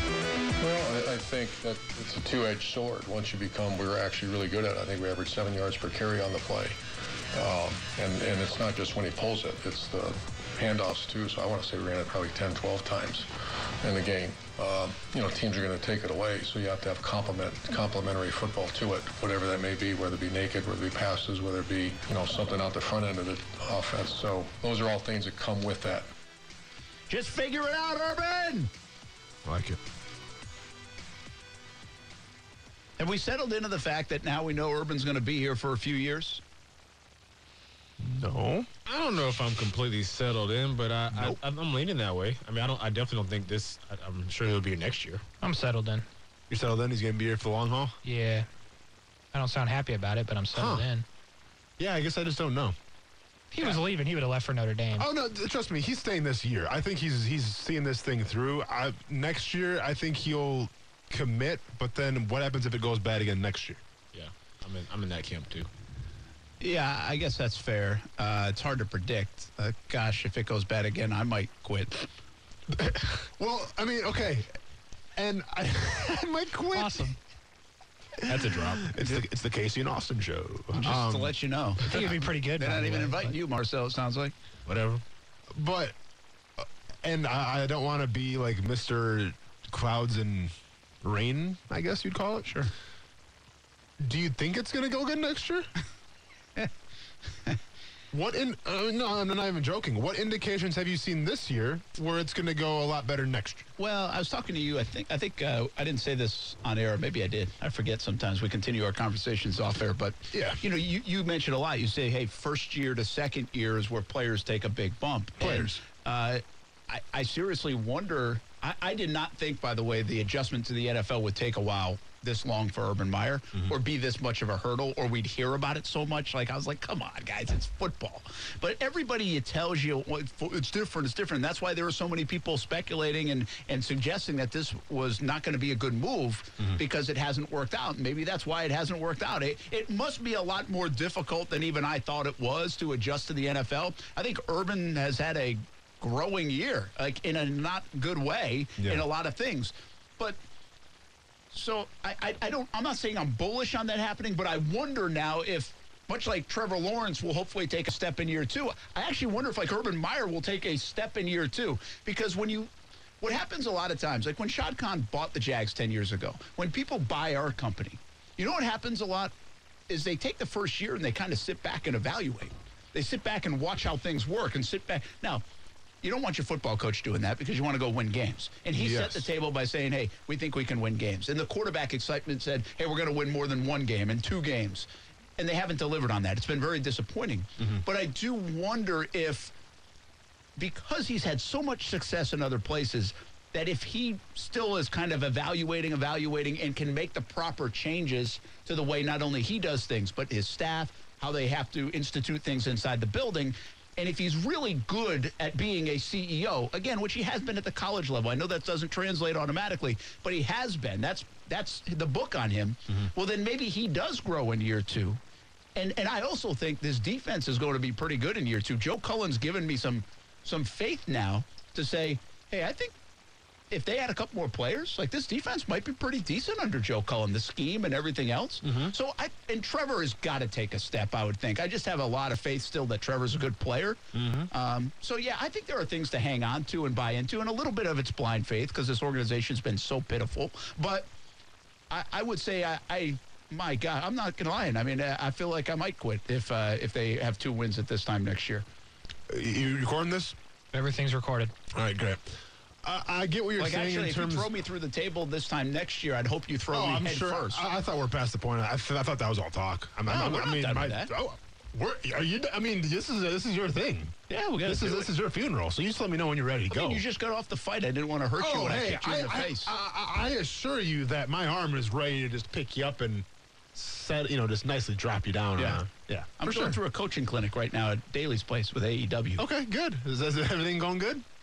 Well, I, I think that it's a two-edged sword. Once you become, we we're actually really good at. it. I think we averaged seven yards per carry on the play, um, and and it's not just when he pulls it; it's the handoffs too. So I want to say we ran it probably 10, 12 times in the game. Um, you know, teams are going to take it away, so you have to have complement complementary football to it, whatever that may be, whether it be naked, whether it be passes, whether it be you know something out the front end of the offense. So those are all things that come with that. Just figure it out, Urban. Like it. Have we settled into the fact that now we know Urban's going to be here for a few years? No. I don't know if I'm completely settled in, but I, Nope. I I'm leaning that way. I mean, I don't. I definitely don't think this. I, I'm sure it'll be here next year. I'm settled in. You settled in? He's going to be here for the long haul? Yeah. I don't sound happy about it, but I'm settled Huh. in. If Yeah, I guess I just don't know. he was leaving, he would have left for Notre Dame. Oh no, th- trust me, he's staying this year. I think he's he's seeing this thing through. I, next year, I think he'll commit. But then, what happens if it goes bad again next year? Yeah, I'm in. I'm in that camp too. Yeah, I guess that's fair. Uh, it's hard to predict. Uh, gosh, if it goes bad again, I might quit. Well, I mean, okay, and I, I might quit. awesome. That's a drop. It's the it's the Casey and Austin show. Just to Um, let you know, I think it'd be pretty good. they're by not the even way, inviting but- you, Marcel. It sounds like. Whatever. but uh, and I, I don't want to be like Mister Clouds and Rain. I guess you'd call it. Sure. Do you think it's gonna go good next year? what in? Uh, no, I'm not even joking. What indications have you seen this year where it's gonna go a lot better next year? Well, I was talking to you. I think I think uh, I didn't say this on air. Maybe I did. I forget sometimes. We continue our conversations off air, but Yeah. you know, you you mentioned a lot. You say, hey, first year to second year is where players take a big bump. And, Players. uh, I I seriously wonder. I, I did not think, by the way, the adjustment to the NFL would take a while this long for Urban Meyer, Mm-hmm. or be this much of a hurdle, or we'd hear about it so much. Like I was like, come on, guys, it's football. But everybody tells you well, it's fo- it's different, it's different. That's why there were so many people speculating and and suggesting that this was not going to be a good move because it hasn't worked out. Maybe that's why it hasn't worked out. It it must be a lot more difficult than even I thought it was to adjust to the NFL. I think Urban has had a growing year, like in a not good way, in a lot of things. But so I, I, I don't. I'm not saying I'm bullish on that happening, but I wonder now if, much like Trevor Lawrence will hopefully take a step in year two. I actually wonder if like Urban Meyer will take a step in year two because when you. What happens a lot of times, like when Shad Khan bought the Jags 10 years ago, when people buy our company, you know what happens a lot is they take the first year and they kind of sit back and evaluate. They sit back and watch how things work and sit back. Now, you don't want your football coach doing that because you want to go win games. And he set Yes. the table by saying, hey, we think we can win games. And the quarterback excitement said, hey, we're going to win more than one game and two games. And they haven't delivered on that. It's been very disappointing. But I do wonder if because he's had so much success in other places that if he still is kind of evaluating evaluating and can make the proper changes to the way not only he does things but his staff how they have to institute things inside the building and if he's really good at being a CEO again which he has been at the college level I know that doesn't translate automatically but he has been that's that's the book on him well then maybe he does grow in year 2 and and I also think this defense is going to be pretty good in year two. Joe Cullen's given me some some faith now to say, hey, I think if they had a couple more players, like this defense might be pretty decent under Joe Cullen, the scheme and everything else. So I and Trevor has got to take a step, I would think. I just have a lot of faith still that Trevor's a good player. Um, so yeah, I think there are things to hang on to and buy into, and a little bit of it's blind faith because this organization's been so pitiful, but. I, I would say I, I my God, I'm not gonna lie. I mean, uh, I I feel like I might quit if uh, if they have two wins at this time next year. You recording this? Everything's recorded. All right, great. I, I get what you're Like saying actually, in if you terms. throw me through the table this time next year, I'd hope you throw Oh, me I'm head sure. first. I, I thought we are past the point. I, th- I thought that was all talk. I'm, No, we're not done with that. Oh, we're, are you? I mean, this is this is your thing. yeah, we got This is do this it. is your funeral. So you just let me know when you're ready I to go. mean, you just got off the fight. I didn't want to hurt you oh, when I hey, kicked you I, in the I, face. I, I assure you that my arm is ready to just pick you up and set, you know, just nicely drop you down. Yeah. uh, yeah. I'm for going through a coaching clinic right now at Daly's place with E AEW. Okay, good. Is, is everything going good?